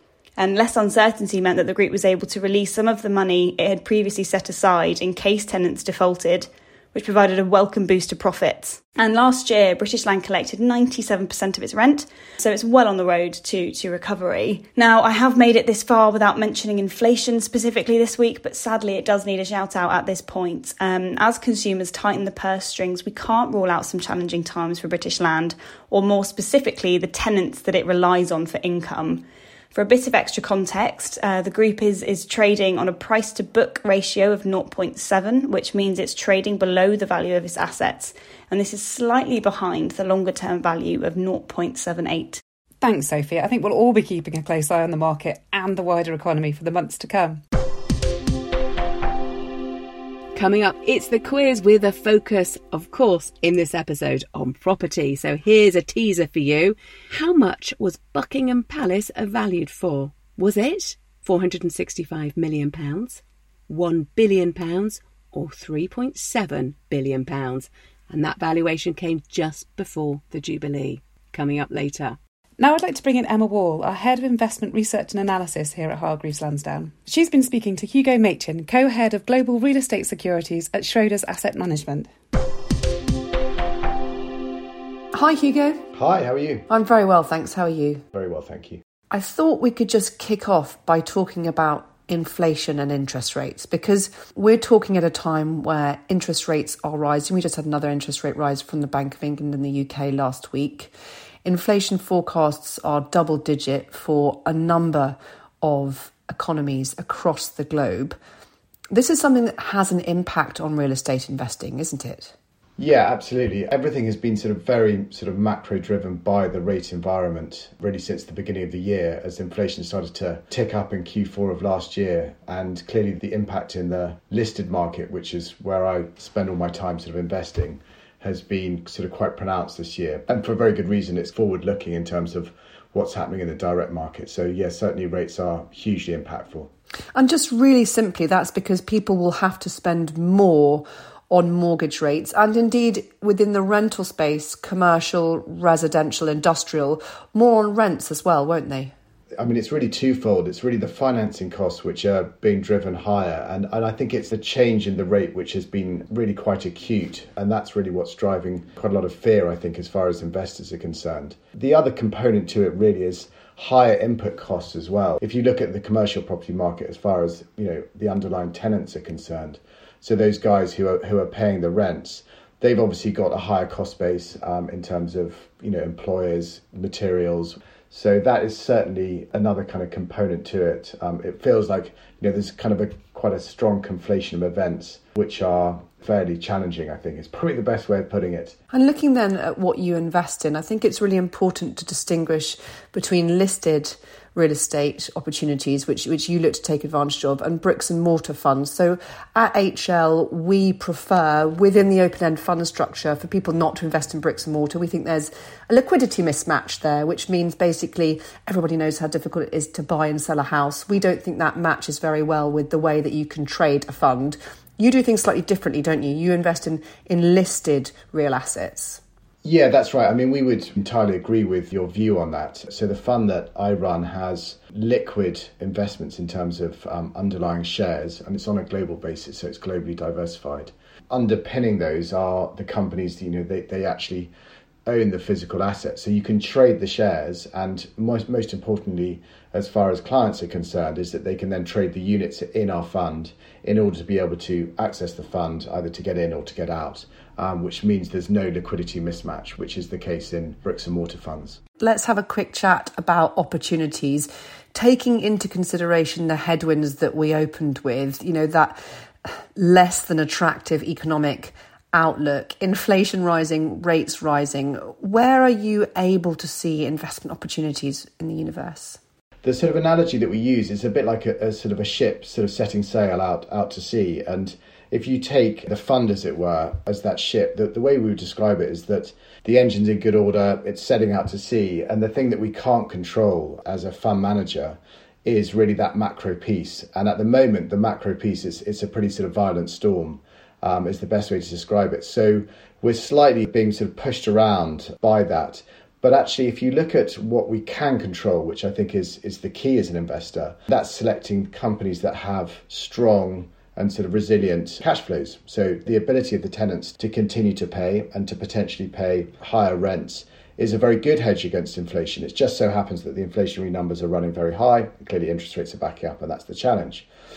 And less uncertainty meant that the group was able to release some of the money it had previously set aside in case tenants defaulted, which provided a welcome boost to profits. And last year, British Land collected 97% of its rent, so it's well on the road to, to recovery. Now, I have made it this far without mentioning inflation specifically this week, but sadly, it does need a shout out at this point. Um, as consumers tighten the purse strings, we can't rule out some challenging times for British Land, or more specifically, the tenants that it relies on for income. For a bit of extra context, uh, the group is, is trading on a price to book ratio of 0.7, which means it's trading below the value of its assets. And this is slightly behind the longer term value of 0.78. Thanks, Sophie. I think we'll all be keeping a close eye on the market and the wider economy for the months to come. Coming up, it's the quiz with a focus, of course, in this episode on property. So here's a teaser for you. How much was Buckingham Palace valued for? Was it £465 million, £1 billion, or £3.7 billion? And that valuation came just before the Jubilee. Coming up later. Now I'd like to bring in Emma Wall, our Head of Investment Research and Analysis here at Hargreaves Lansdown. She's been speaking to Hugo Machin, Co-Head of Global Real Estate Securities at Schroders Asset Management. Hi Hugo. Hi, how are you? I'm very well, thanks. How are you? Very well, thank you. I thought we could just kick off by talking about inflation and interest rates because we're talking at a time where interest rates are rising. We just had another interest rate rise from the Bank of England in the UK last week. Inflation forecasts are double digit for a number of economies across the globe. This is something that has an impact on real estate investing, isn't it? Yeah, absolutely. Everything has been sort of very sort of macro driven by the rate environment really since the beginning of the year as inflation started to tick up in Q4 of last year and clearly the impact in the listed market which is where I spend all my time sort of investing has been sort of quite pronounced this year. And for a very good reason, it's forward looking in terms of what's happening in the direct market. So, yes, yeah, certainly rates are hugely impactful. And just really simply, that's because people will have to spend more on mortgage rates and indeed within the rental space, commercial, residential, industrial, more on rents as well, won't they? I mean, it's really twofold. It's really the financing costs which are being driven higher. And, and I think it's the change in the rate which has been really quite acute. And that's really what's driving quite a lot of fear, I think, as far as investors are concerned. The other component to it really is higher input costs as well. If you look at the commercial property market as far as, you know, the underlying tenants are concerned, so those guys who are, who are paying the rents, they've obviously got a higher cost base um, in terms of, you know, employers, materials, so that is certainly another kind of component to it. Um, it feels like you know there's kind of a quite a strong conflation of events which are fairly challenging. I think is probably the best way of putting it. And looking then at what you invest in, I think it's really important to distinguish between listed real estate opportunities, which, which you look to take advantage of, and bricks and mortar funds. So at HL, we prefer within the open end fund structure for people not to invest in bricks and mortar. We think there's a liquidity mismatch there, which means basically everybody knows how difficult it is to buy and sell a house. We don't think that matches very well with the way that you can trade a fund. You do things slightly differently, don't you? You invest in, in listed real assets. Yeah, that's right. I mean, we would entirely agree with your view on that. So, the fund that I run has liquid investments in terms of um, underlying shares, and it's on a global basis, so it's globally diversified. Underpinning those are the companies, you know, they, they actually own the physical assets. So, you can trade the shares, and most, most importantly, as far as clients are concerned, is that they can then trade the units in our fund in order to be able to access the fund either to get in or to get out um, which means there's no liquidity mismatch, which is the case in bricks and mortar funds. Let's have a quick chat about opportunities, taking into consideration the headwinds that we opened with, you know, that less than attractive economic outlook, inflation rising, rates rising. Where are you able to see investment opportunities in the universe? The sort of analogy that we use is a bit like a, a sort of a ship sort of setting sail out out to sea and if you take the fund, as it were, as that ship, the, the way we would describe it is that the engine's in good order, it's setting out to sea, and the thing that we can't control as a fund manager is really that macro piece. And at the moment, the macro piece is it's a pretty sort of violent storm, um, is the best way to describe it. So we're slightly being sort of pushed around by that. But actually, if you look at what we can control, which I think is is the key as an investor, that's selecting companies that have strong and sort of resilient cash flows. So the ability of the tenants to continue to pay and to potentially pay higher rents is a very good hedge against inflation. It just so happens that the inflationary numbers are running very high. Clearly, interest rates are backing up, and that's the challenge.